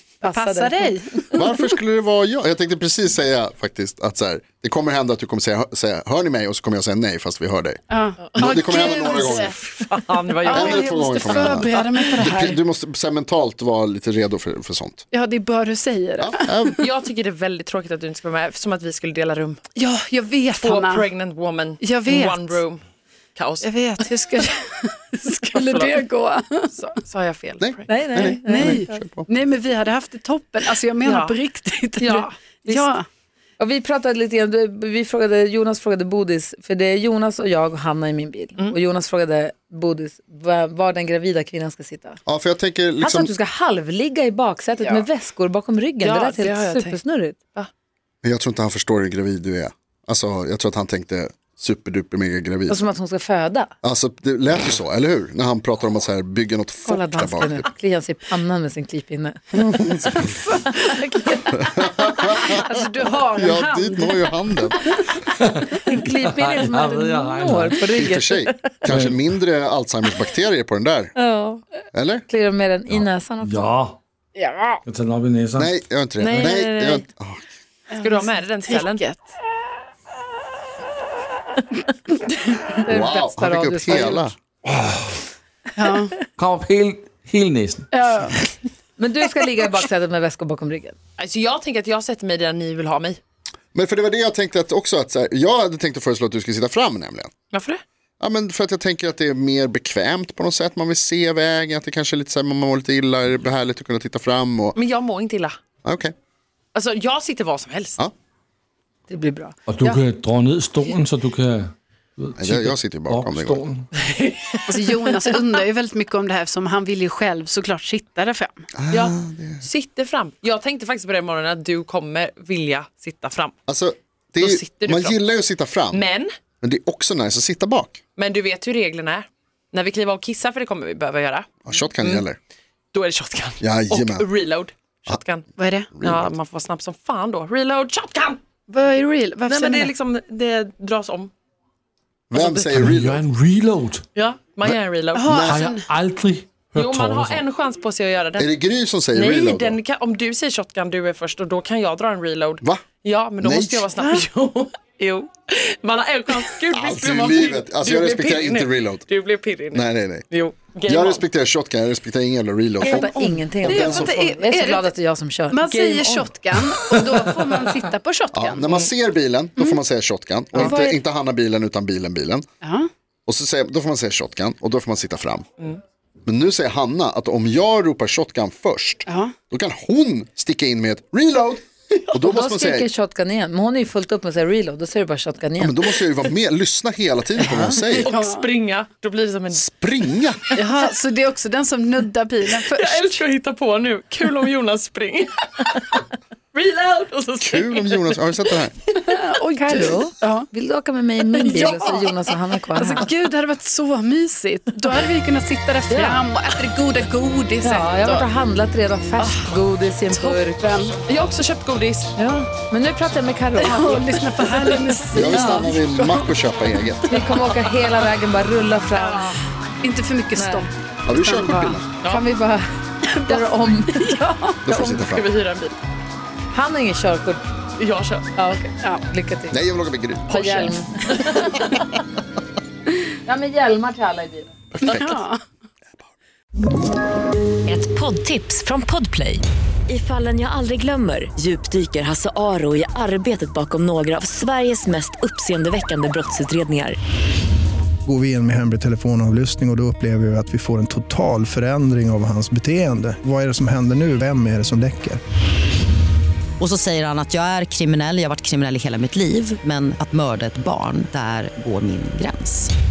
Passa passa dig. dig. Varför skulle det vara jag? Jag tänkte precis säga faktiskt att så här, det kommer hända att du kommer säga, säga hör ni mig? Och så kommer jag säga nej fast vi hör dig. Ja. det kommer Åh, hända några gud. gånger. Fan, vad jag... En eller jag två gånger måste kommer det hända. förbereda mig för det Du, här. du måste så här, mentalt vara lite redo för, för sånt. Ja, det är bra du säger det. Ja, ja, jag tycker det är väldigt tråkigt att du inte ska vara med, som att vi skulle dela rum. Ja, jag vet Två Hanna. pregnant woman Jag in vet. one room. Kaos. Jag vet, hur skulle, skulle Förlåt. det gå? Sa, sa jag fel? Nej. Pregnant. Nej, nej. nej. Nej. kör på. nej, men vi hade haft det toppen. Alltså jag menar Ja. på riktigt. Ja, ja. Och vi pratade lite grann, vi frågade, Jonas frågade Bodis, för det är Jonas och jag och Hanna i min bil. Och Jonas frågade Bodis var, var den gravida kvinnan ska sitta. Ja, för jag tänker Han sa liksom, att du ska halvligga i baksätet med väskor bakom ryggen. Ja, det lät det har jag helt tänkt. supersnurrigt. men jag tror inte han förstår hur gravid du är. Alltså, jag tror att han tänkte superduper mega gravid. Och som att hon ska föda. Alltså, det lät ju så, eller hur? När han pratar om att så här, bygga något fort Kolla där bak. dansken nu, kliar sig i pannan med sin klipinne. Alltså du har en Ja, hand. dit når ju handen. En klipinne är som Ja, att det gör den han. når på I och för ryggen. sig, kanske mindre Alzheimers bakterier på den där. Ja. Eller? Kliar med den i näsan också. Ja. ja. Jag tar den upp i näsan. Nej, jag gör inte det. Nej, nej, nej, jag gör nej. inte. Åh, Ska du ha med dig den sällan? Det är det Wow, bästa han fick upp radiosvar jag hela. gjort. Kom upp hel, hel näsan. Men du ska ligga i baksätet med väskor bakom ryggen. Alltså jag tänker att jag sätter mig där ni vill ha mig. Men för det var det jag tänkte att också, att så här, jag hade tänkt att föreslå att du skulle sitta fram nämligen. Varför det? Ja, men för att jag tänker att det är mer bekvämt på något sätt, man vill se vägen, att det kanske är lite så här, man mår lite illa, är det härligt att kunna titta fram och, Men jag mår inte illa. okej. Alltså jag sitter var som helst. Ja. Det blir bra. Och du kan dra ner stolen så du kan... Jag, jag sitter ju bakom dig. stolen. Alltså Jonas undrar ju väldigt mycket om det här som han vill ju själv såklart sitta där fram. Jag sitter fram. Jag tänkte faktiskt på det i morgonen att du kommer vilja sitta fram. Alltså, det är Då ju, sitter du man fram. gillar ju att sitta fram, men, Men, det är också nice att sitta bak. men du vet hur reglerna är. När vi kliver av och kissar, för det kommer vi behöva göra, Ja, shotgun Mm. gäller. då är det shotgun. Jajamän. Ah, Och reload. Shotgun. Vad är det? Ja, man får vara snabb som fan då. Reload, shotgun! Vad är real? Varför Nej säger men det ni är liksom, det dras om. Vem säger Jag gör reload? en reload. Ja, man gör en reload. Det har jag aldrig hört Jo, man talas har om. en chans på sig att göra Är den. det Gry som säger Nej, reload? då? den kan, om du säger shotgun, du är först och då kan jag dra en reload. Va? Ja, men då Nej. Ah. måste jag vara snabb. Jo, jo. Man har en chans. Gud, visst Alltså, blir i man livet. pirrig. Alltså, Du jag blir respekterar pirrig inte nu. reload. Du blir pirrig nu. Nej, nej, nej. Jo, game Jag on. respekterar shotgun, jag respekterar ingen jävla reload. Jag Folk, fattar ingenting om Det är det. för att det är- Jag är är så det- glad att det är jag som kör. Man säger shotgun och då får man sitta på ja, shotgun. Mm. när man ser bilen, då får man säga shotgun. Och Vad är- inte, inte Hanna bilen, utan bilen bilen. Ja. Mm. Och så säger, då får man säga shotgun och då får man sitta fram. Men nu säger Hanna att om jag ropar shotgun först, Ja. då kan hon sticka in med ett reload. Och då Då måste man skriker säga, shotgun igen. Men hon är ju fullt upp med att säga reload. Då säger du bara shotgun ja, men igen. då måste jag ju vara med, lyssna hela tiden på vad hon säger. Och springa, då blir det som en... Springa! Jaha, så det är också den som nuddar bilen Jag först. älskar att hitta på nu. Kul om Jonas springer. reload! Och så springer. Kul om Jonas, har du sett det här? Oj, Karo, Ja. vill du åka med mig i min bil Ja. och så är Jonas och Hanna kvar Alltså här? gud, det hade varit så mysigt. Då hade vi kunnat sitta där fram och äta det goda godiset. Ja, jag har varit och och... handlat redan färskt godis i en burk. Jag har också köpt godis. Ja. Men nu pratar jag med Karo. och lyssna på härlig Jag vill musik. stanna vid en mack och köpa eget. Vi kommer liksom åka hela vägen, bara rulla fram. Inte för mycket stopp. Har du körkort bilen? Kan vi bara göra om? Då får du sitta Ska fram. vi hyra en bil? Han har ingen körkort. Jag kör. Ja, okej. ja, lycka till. Nej, jag vill åka med Gry. Ta hjälm. ja, men hjälmar till alla i bilen. Ett poddtips från Podplay. I fallen jag aldrig glömmer djupdyker Hasse Aro i arbetet bakom några av Sveriges mest uppseendeväckande brottsutredningar. går vi in med hemlig telefonavlyssning och, och då upplever vi att vi får en total förändring av hans beteende. Vad är det som händer nu? Vem är det som läcker? Och så säger han att jag är kriminell, jag har varit kriminell i hela mitt liv men att mörda ett barn, där går min gräns.